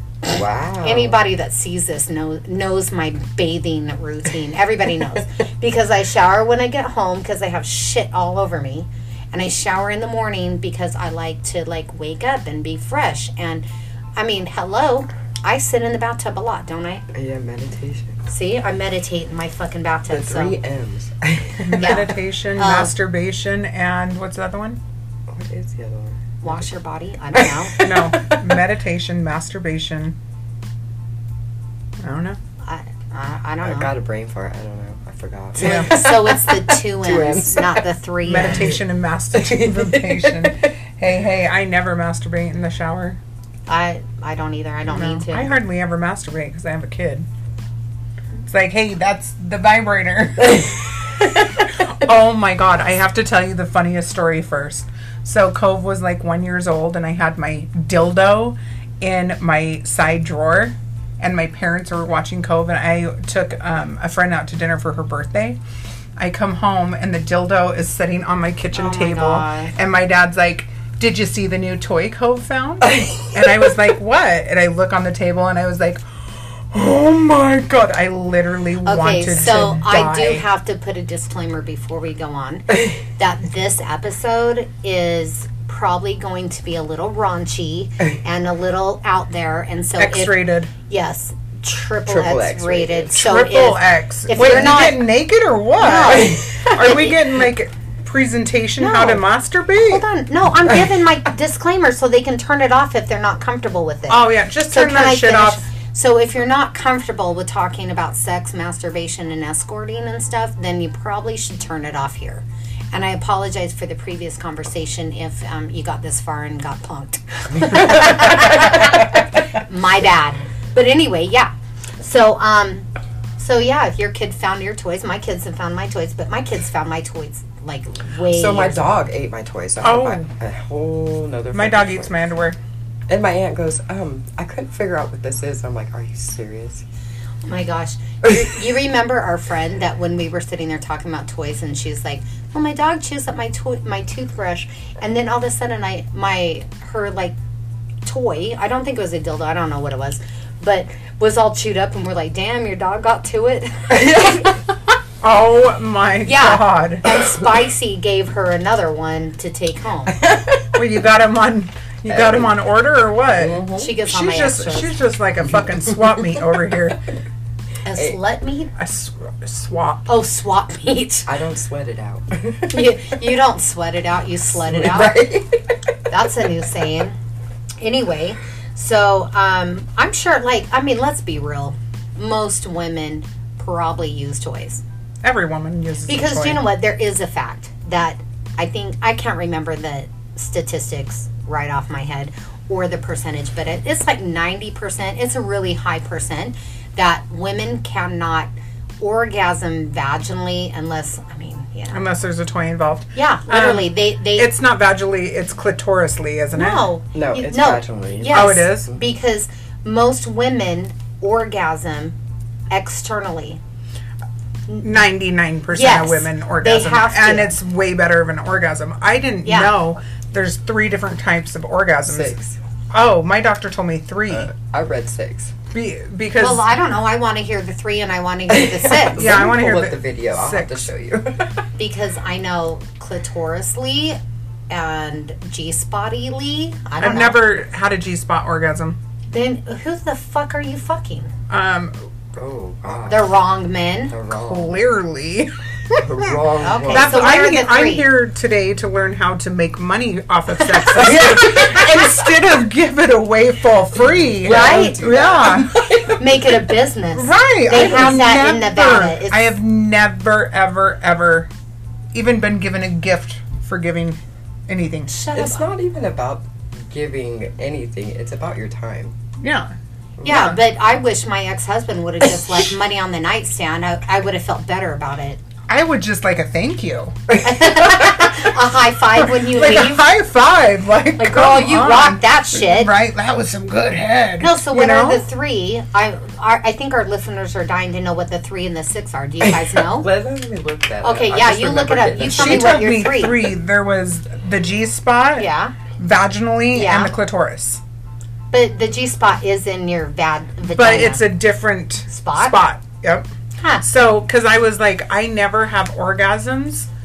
Wow. anybody that sees this knows knows my bathing routine. Everybody knows because I shower when I get home because I have shit all over me, and I shower in the morning because I like to like wake up and be fresh. And I mean, hello. I sit in the bathtub a lot, don't I? Yeah, meditation. See, I meditate in my fucking bathtub. The so three M's. Meditation, Uh, masturbation, and what's the other one? what is the other one? wash your body. I don't know. No, meditation, masturbation. I don't know. I, I, I I don't know. got a brain fart. I don't know. I forgot. Yeah. So it's the two Two M's, Ms. not the three M's. Meditation and masturbation. hey, hey, I never masturbate in the shower. I, I don't either. I don't need to. I hardly ever masturbate because I have a kid. It's like, hey, that's the vibrator. oh my god, I have to tell you the funniest story first. So Cove was like one years old, and I had my dildo in my side drawer, and my parents were watching Cove, and I took um, a friend out to dinner for her birthday. I come home and the dildo is sitting on my kitchen Oh my table, God. and my dad's like, "Did you see the new toy Cove found?" and I was like, "What?" And I look on the table, and I was like, "Oh my god!" I literally Okay, wanted so to I do die. have to put a disclaimer before we go on that this episode is probably going to be a little raunchy and a little out there, and so if- X-rated. yes, triple, Triple X, X rated. rated. So Triple if- X. if Wait, you're are not- we getting naked or what? Are we getting like presentation how to No. masturbate? Hold on. No, I'm giving my disclaimer so they can turn it off if they're not comfortable with it. Oh yeah, just So turn can that I shit finish? off. So if you're not comfortable with talking about sex, masturbation, and escorting and stuff, then you probably should turn it off here. And I apologize for the previous conversation if um, you got this far and got punked. My bad. But anyway, yeah. So um, so yeah, if your kid found your toys, my kids have found my toys, but my kids found my toys like way. So my years- dog ate my toy, so Oh. I had to buy a whole nother. My fucking dog toy. eats my underwear. And my aunt goes, um, I couldn't figure out what this is. I'm like, are you serious? My gosh. You, you remember our friend that when we were sitting there talking about toys and she was like, "Well, my dog chews up my to- my toothbrush." And then all of a sudden I my her like toy, I don't think it was a dildo, I don't know what it was, but was all chewed up and we're like, "Damn, your dog got to it." Oh my Yeah. god. and Spicy gave her another one to take home. well, you got him on. You got him on order or what? She gets Um, mm-hmm. on my She's just extras. she's just like a fucking swap meet over here. a slut meat? A sw- swap. Oh, swap meat. I don't sweat it out. you, you don't sweat it out, you slut it out. That's a new saying. Anyway, so um, I'm sure, like, I mean, let's be real. Most women probably use toys. Every woman uses a Because toy. you know what? There is a fact that I think, I can't remember the statistics right off my head or the percentage, but it, it's like 90%. It's a really high percent that women cannot orgasm vaginally unless, I mean, yeah. Unless there's a toy involved. Yeah, literally. they, they, It's not vaginally. It's clitorally, isn't No. No, You- it's vaginally. Yes, Oh, it is? Because most women orgasm externally. it? Ninety nine percent Yes, of women they orgasm, have to. and it's way better of an orgasm. I didn't Yeah. know there's three different types of orgasms. six. Uh, Oh, my doctor told me three I read six. Be- because Well, I don't know. I want to hear the three and I want to hear the six Yeah, I wanna to hear pull the up the video. i I'll have to six. show you. because I know clitorisly and G spottyly. I don't I've know. never had a G spot orgasm. Then who the fuck are you fucking? Um, oh God, The wrong men. the wrong, clearly. the wrong Okay. one. That's So where I'm, are the he- I'm three? here today to learn how to make money off of sex instead of give it away for free. Right. Yeah. Make it a business. Right. They have that in Nevada. It's- I have never, ever, ever even been given a gift for giving anything. Shut It's up. not even about giving anything. It's about your time. Yeah. Yeah, but I wish my ex husband would have just left money on the nightstand. I, I would have felt better about it. I would just like a thank you. A high five when you Like leave. a high five. Like, Like, girl, you on. rock that shit. Right? That was some good head. No, so you what know? are the three? I are, I think our listeners are dying to know what the three and the six are. Do you guys know? Let, let me look that up. Oh. Okay, I yeah, just you look remember it up. getting You that tell shit. me she what told your me three- three. There was the G spot, yeah, vaginally, Yeah. and the clitoris. but the G spot is in your vad vagina. But it's a different Spot? Spot. Yep. Huh. So, because I was like, I never have orgasms